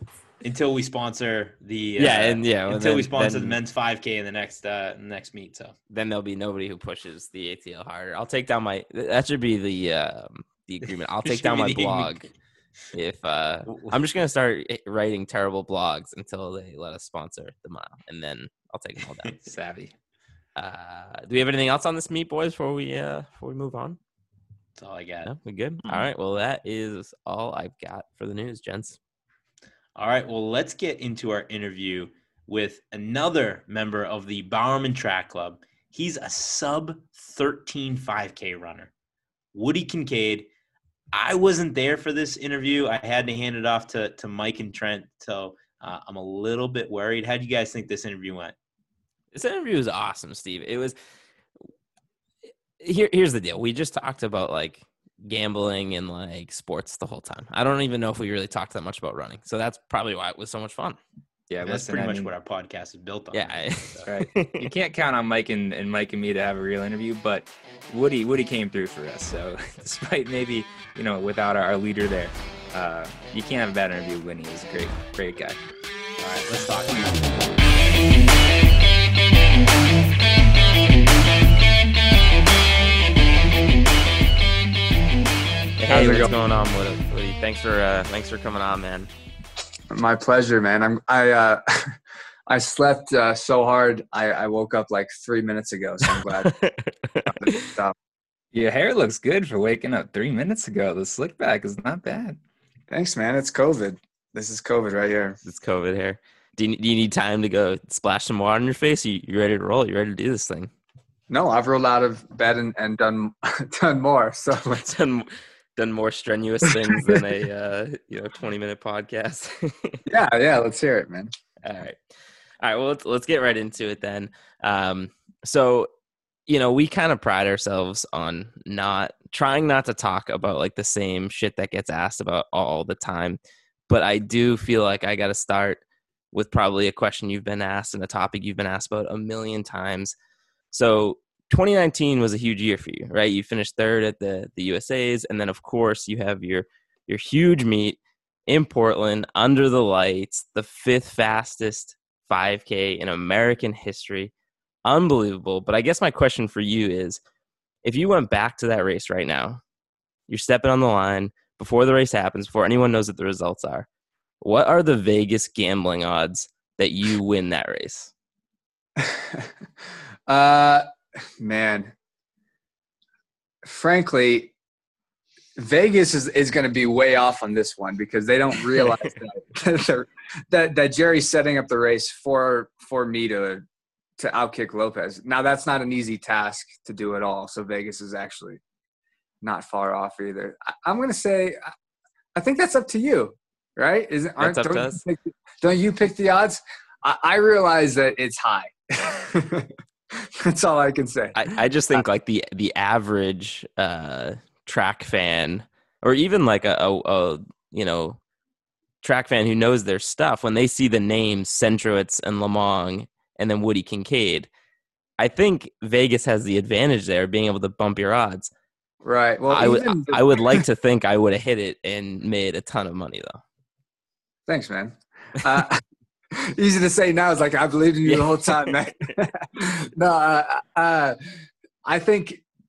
Until we sponsor the, Yeah, uh, and yeah, until we then- sponsor the men's 5K in the next, uh, next meet. So then there'll be nobody who pushes the ATL harder. I'll take down my that should be the um, the agreement. I'll take down my blog if uh, I'm just gonna start writing terrible blogs until they let us sponsor the mile, and then I'll take them all down. Savvy. uh, do we have anything else on this meet, boys? Before we uh, before we move on, That's all I got. no, we good. Mhm. All right, well that is all I've got for the news, gents. All right. Well, let's get into our interview with another member of the Bowerman Track Club. He's a sub 13 5K runner. Woody Kincaid. I wasn't there for this interview. I had to hand it off to, to Mike and Trent. So uh, I'm a little bit worried. How do you guys think this interview went? This interview was awesome, Steve. It was here. Here's the deal. We just talked about like gambling and like sports the whole time. I don't even know if we really talked that much about running. So that's probably why it was so much fun. Yeah, That's listen, pretty I much mean, what our podcast is built on. Yeah. That's right. you can't count on Mike and, and Mike and me to have a real interview, but Woody Woody came through for us. So despite maybe you know without our, our leader there, uh, you can't have a bad interview. with Winnie He's a great great guy. All right, let's talk. Hey, How's it what's going? going on, Woody? Woody? Thanks for uh, thanks for coming on, man. My pleasure, man. I'm I uh I slept uh, so hard. I, I woke up like three minutes ago, so I'm glad. Stop. Your hair looks good for waking up three minutes ago. The slick back is not bad. Thanks, man. It's COVID. This is COVID right here. it's COVID here. Do you, do you need time to go splash some water on your face? You you ready to roll? You ready to do this thing? No, I've rolled out of bed and, and done done more. So let's done done more strenuous things than a uh, you know twenty minute podcast. yeah, yeah. Let's hear it, man. All right. All right. Well, let's, let's get right into it then. Um, so, you know, we kind of pride ourselves on not trying not to talk about like the same shit that gets asked about all the time. But I do feel like I got to start with probably a question you've been asked and a topic you've been asked about a million times. So, 2019 was a huge year for you, right? You finished third at the the USA's, and then of course you have your your huge meet in Portland under the lights, the fifth fastest 5K in American history. Unbelievable. But I guess my question for you is if you went back to that race right now, you're stepping on the line before the race happens, before anyone knows what the results are. What are the Vegas gambling odds that you win that race? uh, man. Frankly, Vegas is, is going to be way off on this one because they don't realize that, that, that that Jerry's setting up the race for for me to to outkick Lopez. Now that's not an easy task to do at all. So Vegas is actually not far off either. I, I'm going to say, I- I think that's up to you, right? Is up don't to you us. pick- don't you pick the odds? I, I realize that it's high. that's all I can say. I, I just think like the the average uh, track fan, or even like a, a, a you know track fan who knows their stuff, when they see the names Centrowitz and Lomong and then Woody Kincaid, I think Vegas has the advantage there, being able to bump your odds. Right. Well, I would the- I would like to think I would have hit it and made a ton of money though. Thanks, man. Uh, easy to say now. It's like I believed in you the whole time, man. no, uh, uh, I think